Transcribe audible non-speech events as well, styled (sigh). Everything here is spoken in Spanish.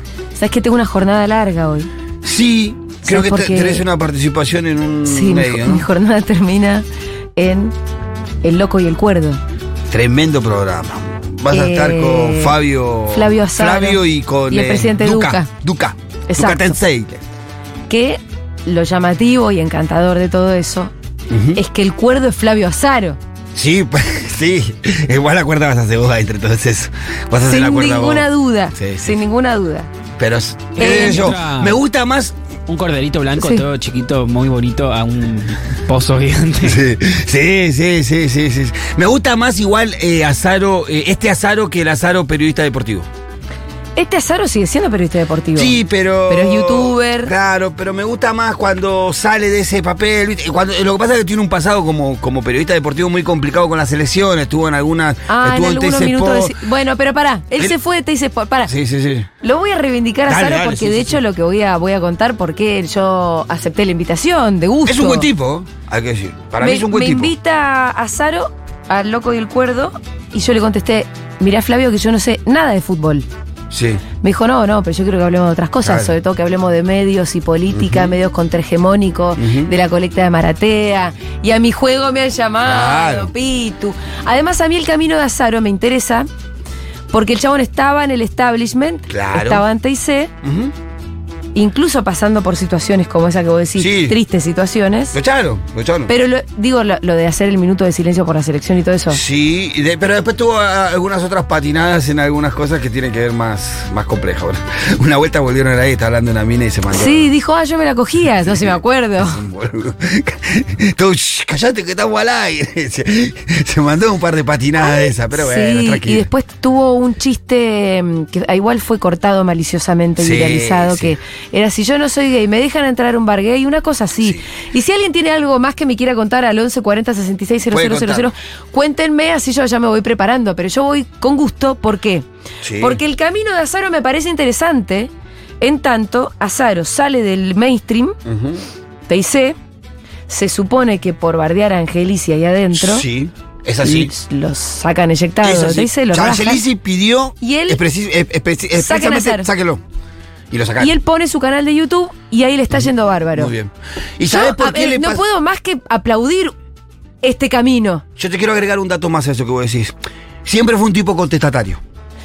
Sabes que tengo una jornada larga hoy. Sí, creo Sí, que te- porque- tenés una participación en un Sí, mi, Mm, medio, mi ¿no? jornada termina en El Loco y el Cuerdo. Tremendo programa. Vas a Eh, estar con Fabio. Flavio Azaro. Flavio y con. eh, Y el presidente Duca. Duca. Duca. Duca Exacto. Tensei. Que lo llamativo y encantador de todo eso Ujú. es que el cuerdo es Flavio Azaro. Sí, pues, (laughs) sí. Igual la cuerda vas a hacer vos, entre entonces. Vas a hacer Sin la cuerda ninguna vos. duda. Sí, sí, Sin sí. ninguna duda. Eh, Pero es- es yo. Entra. Me gusta más. Un corderito blanco, Sí. todo chiquito, muy bonito, a un pozo gigante. Sí, sí, sí, sí, sí, sí. Me gusta más igual eh, Azaro, eh, este Azaro que el Azaro periodista deportivo. Este Azaro sigue siendo periodista deportivo. Sí, pero. Pero es youtuber. Claro, pero me gusta más cuando sale de ese papel. ¿viste? Cuando, lo que pasa es que tiene un pasado como, como periodista deportivo muy complicado con la selección. Estuvo en algunas. Ah, en estuvo algunos TC minutos. Sport. de- Bueno, pero pará. Él Él- se fue de Teis Sport. Pará. Sí, sí, sí. Lo voy a reivindicar a Dale, Saro dale, porque sí, de sí, hecho sí. lo que voy a, voy a contar por qué yo acepté la invitación de gusto. Es un buen tipo, hay que decir. Para me, mí es un buen me tipo. invita a Saro, al loco y el cuerdo, y yo le contesté, mirá Flavio que yo no sé nada de fútbol. Sí. Me dijo, no, no, pero yo quiero que hablemos de otras cosas, Claro. sobre todo que hablemos de medios y política, medios contrahegemónicos, Ujú. de la colecta de Maratea, y a mi juego me han llamado, Claro. Pitu. Además, a mí el camino de Azaro me interesa, porque el chabón estaba en el establishment, Claro. estaba en TIC, Ujú. incluso pasando por situaciones como esa que vos decís, Sí. tristes situaciones. Lo echaron, lo echaron. Pero lo- digo, lo, lo de hacer el minuto de silencio por la selección y todo eso. Sí, y de- pero después tuvo ah, algunas otras patinadas en algunas cosas que tienen que ver más, más complejas. bueno. (laughs) Una vuelta volvieron a la está hablando una mina y se mandó. Sí, dijo, ah, yo me la cogía, no se me (laughs) acuerdo. Es un boludo. Tú, "Shh, callate que estamos al aire. (laughs) Se, se mandó un par de patinadas de esas, pero bueno, sí, tranquilo. y después tuvo un chiste mm, que a igual fue cortado maliciosamente, y Sí, viralizado, sí. que era si yo no soy gay, me dejan entrar a un bar gay, una cosa así. Y si alguien tiene algo más que me quiera contar al 11 40 66 Puede 0000, contar. cuéntenme, así yo ya me voy preparando, pero yo voy con gusto, ¿por qué? Sí. Porque el camino de Azaro me parece interesante, en tanto Azaro sale del mainstream, Ujú. TIC, se supone que por bardear a Angelicia ahí adentro, Sí, es así. los sacan eyectados Es de así. TIC, los Charles rajan. Elisi pidió Y él- expresi- eh, expresi- Saquen a expresamente, Sar. sáquelo. Y lo sacaron. Y él pone su canal de YouTube y ahí le está yendo bárbaro. Muy bien. ¿Y Yo, sabes por a qué ver, le no pasa? puedo más que aplaudir este camino Yo te quiero agregar un dato más a eso que vos decís. Siempre fue un tipo contestatario.